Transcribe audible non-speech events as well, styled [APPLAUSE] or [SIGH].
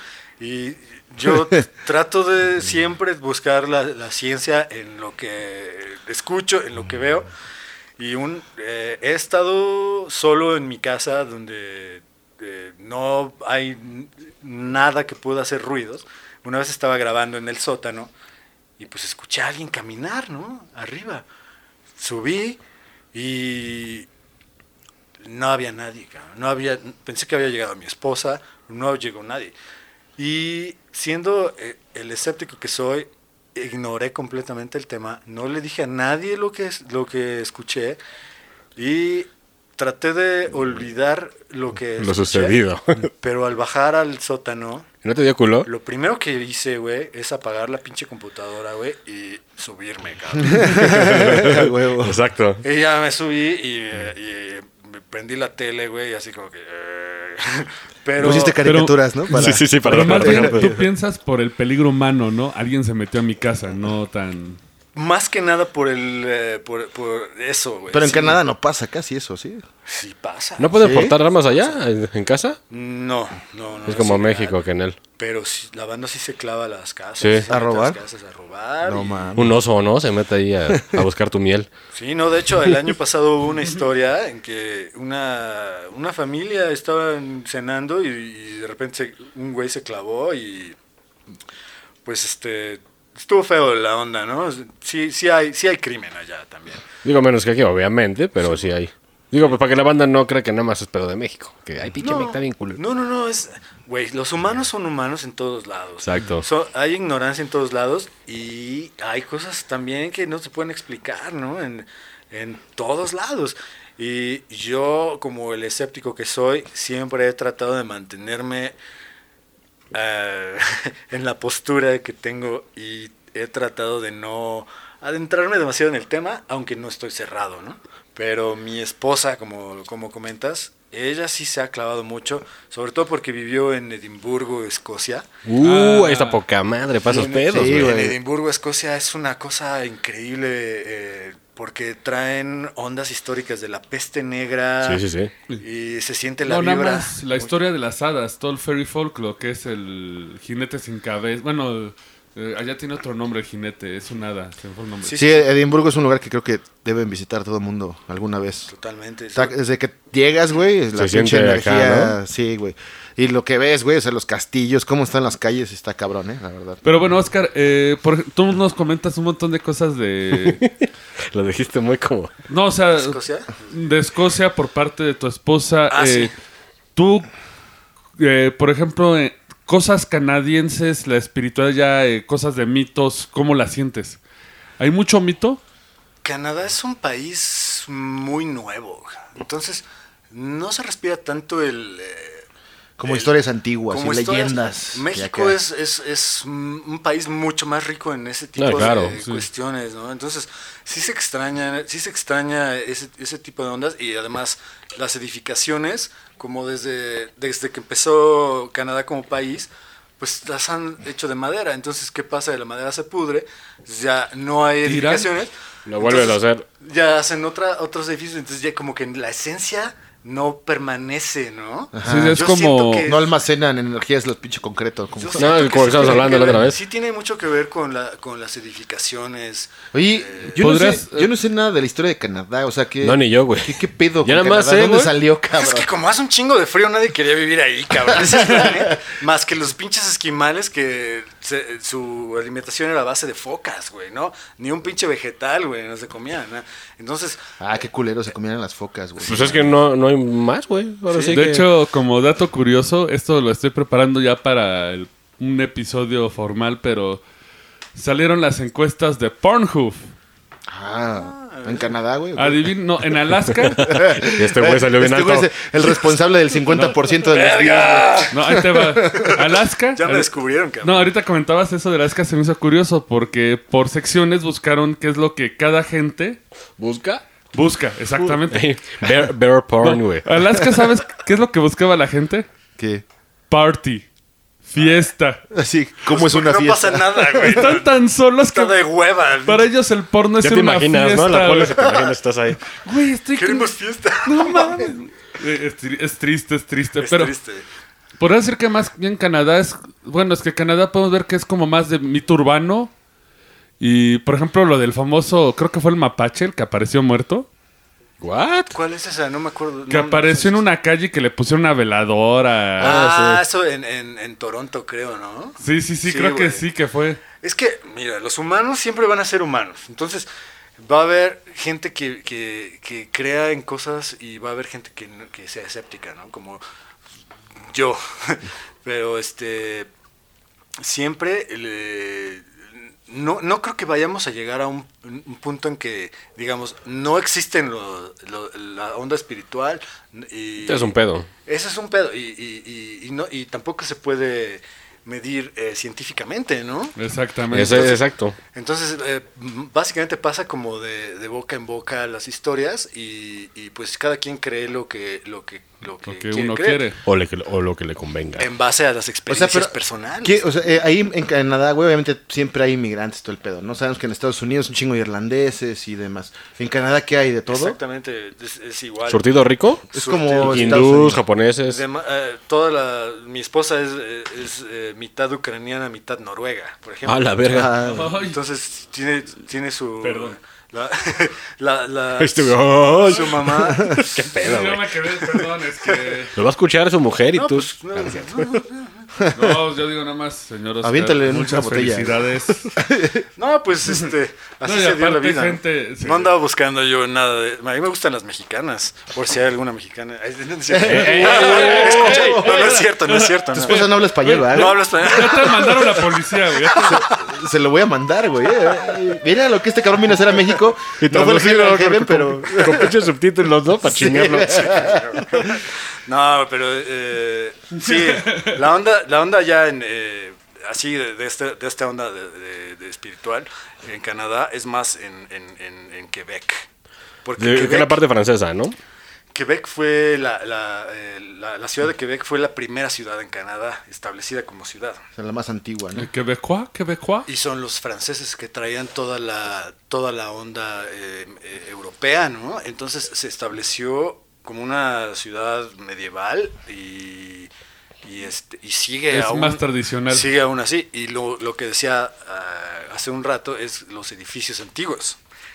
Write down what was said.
Y [LAUGHS] yo trato de siempre buscar la, la ciencia en lo que escucho, en lo que veo. Y un, eh, he estado solo en mi casa donde eh, no hay n- nada que pueda hacer ruidos. Una vez estaba grabando en el sótano y pues escuché a alguien caminar, ¿no? Arriba. Subí y no había nadie, cabrón. No había, pensé que había llegado mi esposa, no llegó nadie. Y siendo eh, el escéptico que soy, ignoré completamente el tema, no le dije a nadie lo que, es- lo que escuché y traté de olvidar lo que... Lo escuché. sucedido. [LAUGHS] Pero al bajar al sótano, ¿No te dio culo? lo primero que hice, güey, es apagar la pinche computadora, güey, y subirme, cabrón. Huevo. Exacto. Y ya me subí y, eh, y me prendí la tele, güey, y así como que... eh, [LAUGHS] pero... Pusiste caricaturas, ¿no? Para- [LAUGHS] Sí, sí, sí, para pues. Pero más bien, para- tú piensas por el peligro humano, ¿no? Alguien se metió a mi casa, no tan... Más que nada por el... eh, por, por eso, güey. Pero en Sí, Canadá pues- no pasa casi eso, ¿sí? Sí pasa. ¿No pueden ¿Sí? portar armas allá, en, en casa? No, no, no. es como sí, México, nada. que en él. Pero sí, la banda sí se clava a las casas. Sí. se mete ¿A robar? las casas a robar. Ah, No y- mames. Un oso, ¿no? Se mete ahí a, a buscar tu miel. Sí, no, de hecho, el año pasado hubo una historia en que una, una familia estaban cenando y, y de repente se- un güey se clavó y pues este estuvo feo la onda, ¿no? Sí, sí hay, sí hay crimen allá también. Digo menos que aquí, obviamente, pero sí hay. Digo, pues para que la banda no crea que nada más es pedo de México. Que hay pinche mec, está bien culo. No, no, no, es, güey, los humanos son humanos en todos lados. Exacto. So- hay ignorancia en todos lados y hay cosas también que no se pueden explicar, ¿no? En, en todos lados. Y yo, como el escéptico que soy, siempre he tratado de mantenerme eh, [LAUGHS] en la postura que tengo y he tratado de no adentrarme demasiado en el tema, aunque no estoy cerrado, ¿no? Pero mi esposa, como, como comentas, ella sí se ha clavado mucho, sobre todo porque vivió en Edimburgo, Escocia. Uh, Ah. ahí está poca madre, pasos En- pedos, sí, güey. En Edimburgo, Escocia, es una cosa increíble eh, porque traen ondas históricas de la peste negra. Sí, sí, sí. Y se siente la No, nada vibra. más la historia de las hadas, todo el fairy folklore, que es el jinete sin cabeza. Bueno, eh, allá tiene otro nombre el jinete, es un hada, se me fue el nombre. Sí, Sí, Edimburgo es un lugar que creo que deben visitar todo el mundo alguna vez. Totalmente. Está- Desde que llegas, güey, es la Se pinche siente acá, energía. ¿no? Sí, güey. Y lo que ves, güey, o sea, los castillos, cómo están las calles, está cabrón, ¿eh? La verdad. Pero bueno, Oscar, eh, por ej- tú nos comentas un montón de cosas [LAUGHS] de... Lo dijiste muy como. pues, No, o sea, ¿Escocia? de Escocia por parte de tu esposa. Ah, Eh, sí. Tú, eh, por ejemplo, eh, cosas canadienses, la espiritualidad, eh, cosas de mitos, ¿cómo las sientes? ¿Hay mucho mito? Canadá es un país muy nuevo. Entonces, no se respira tanto el. eh, Como el- historias antiguas como y historias. leyendas. México Ya que- es, es, es un país mucho más rico en ese tipo Ah, claro, de sí. cuestiones, ¿no? Entonces, sí se extraña, sí se extraña ese, ese tipo de ondas y además las edificaciones, como desde, desde que empezó Canadá como país, pues las han hecho de madera. Entonces, ¿qué pasa? La madera se pudre, ya no hay Tiran. edificaciones. Lo vuelven Entonces, a hacer. Ya hacen otra, otros edificios, entonces ya como que la esencia no permanece, ¿no? Ajá. Sí, es Yo como- siento que- No almacenan energías los pinches concretos. como- yo No, siento el que como sí estamos tiene hablando que la otra ver- vez. Sí tiene mucho que ver con, la, con las edificaciones. Oye, yo, ¿podrías, no sé, yo no sé nada de la historia de Canadá, o sea que... eh? No, ni yo, güey. ¿Qué, qué pedo Yo con nada más Canadá? sé, ¿Dónde güey. salió, Ah, cabrón? Es que como hace un chingo de frío, nadie quería vivir ahí, [LAUGHS] cabrón. Esa es la neta. Más que los pinches esquimales que se- su alimentación era a base de focas, güey, ¿no? Ni un pinche vegetal, güey, no se comían. ¿no? Entonces, Ah, qué culero, se comían las focas, güey. Pues es que no, no hay más, güey. Ahora sí de que- hecho, como dato curioso, esto lo estoy preparando ya para el- un episodio formal, pero salieron las encuestas de Pornhub. Ah, ¿En Canadá, güey? Adivin, no, en Alaska. Y [LAUGHS] este güey salió bien Este güey alto. es el responsable del 50% de los ¡Verga! No, ahí te va. Alaska. Ya me Al- descubrieron, cabrón. No, ahorita comentabas eso de Alaska, se me hizo curioso porque por secciones buscaron qué es lo que cada gente ¿Busca? busca, exactamente. Bear, bear porn, güey. Alaska, ¿sabes qué es lo que buscaba la gente? que Party, fiesta. así como pues es una Pues, no fiesta. pasa nada, güey. Están tan solos Está de que hueva. para ellos el porno es Ya te una imaginas, fiesta. ¿no? La güey. pones y te imaginas estás ahí. Güey, estoy Queremos fiesta. No mames. Eh, Es, tri- es triste, es triste, Es pero triste. podría decir que más bien Canadá es, bueno, es que Canadá podemos ver que es como más de mito urbano y por ejemplo lo del famoso, creo que fue el mapache el que apareció muerto, ¿What? ¿Cuál es esa? No me acuerdo. que No, no apareció sé. en una calle y que le pusieron una veladora. Ah, eso en, en- en Toronto, creo, ¿no? sí, sí, sí, sí, creo que güey. sí que fue. Es que, mira, los humanos siempre van a ser humanos. Entonces, va a haber gente que, que- que crea en cosas y va a haber gente que, no- que sea escéptica, ¿no? Como yo. [LAUGHS] Pero, este, siempre le- no, no creo que vayamos a llegar a un, un punto en que, digamos, no existen lo- lo- la onda espiritual. Y, Es un pedo. ese es un pedo. Y, y- y- y no, y tampoco se puede medir eh, científicamente, ¿no? Exactamente. Ese- exacto. Entonces, eh, m- básicamente pasa como de, de boca en boca las historias y, y pues cada quien cree lo que, lo que, lo lo que, que quiere uno creer quiere. O, le- o lo que le convenga. Em, En base a las O sea, experiencias pero, personales. ¿qué? O sea, eh, ahí en Canadá, güey, obviamente siempre hay inmigrantes, todo el pedo, ¿no? Sabemos que en Estados Unidos un chingo de irlandeses y demás. ¿En Canadá qué hay de todo? Exactamente, es, es igual. ¿Surtido rico? Es Surtido. como Oh, Estados Hindús, Unidos. Em, japoneses. De ma- eh, toda la- mi esposa es, eh, es, eh, mitad ucraniana, mitad noruega, por ejemplo. A la verga. Ah, Ay, Entonces tiene, tiene su... Perdón. La, [LAUGHS] la, la- Este güey, ¡ay! su mamá. [LAUGHS] Qué pedo, yo güey. me quedé, perdón, es que Lo va a escuchar su mujer y No, tú. pues, no, no, no, yo digo nada más, señor Oscar, Aviéntale una muchas botella. felicidades. no, pues este, [LAUGHS] así No, y se dio la aparte vida. gente- ¿no? sí. No andaba buscando yo nada de. A mí me gustan las mexicanas, por si hay alguna mexicana. Ay, no, no [LAUGHS] es cierto. Escucha, no, no es cierto, no es cierto. Tu no. esposa no habla español, ¿verdad? No hablo español. Ya te mandaron la policía, güey. Se lo voy a mandar, güey. eh. Mira lo que este cabrón vino a hacer a México. no fue el género que traducido, creo ven, que pero... Con pinches subtítulos, ¿no? [LAUGHS] Para chingarlo. [LAUGHS] No, pero eh, sí, la onda, la onda ya en, eh, así de, de este- de esta onda de, de- de espiritual en Canadá es más en, en- en- en Quebec. Porque De- que es Quebec, la parte francesa, ¿no? Quebec fue la, la, eh, la- la ciudad de Quebec fue la primera ciudad en Canadá establecida como ciudad. O sea, la más antigua, ¿no? ¿El Quebecois? ¿Quebecois? Y son los franceses que traían toda la, toda la onda eh, eh, europea, ¿no? Entonces se estableció como una ciudad medieval y, y, este, y sigue Es aún. más tradicional. Sigue aún así. Y lo, lo que decía ah, hace un rato es los edificios antiguos.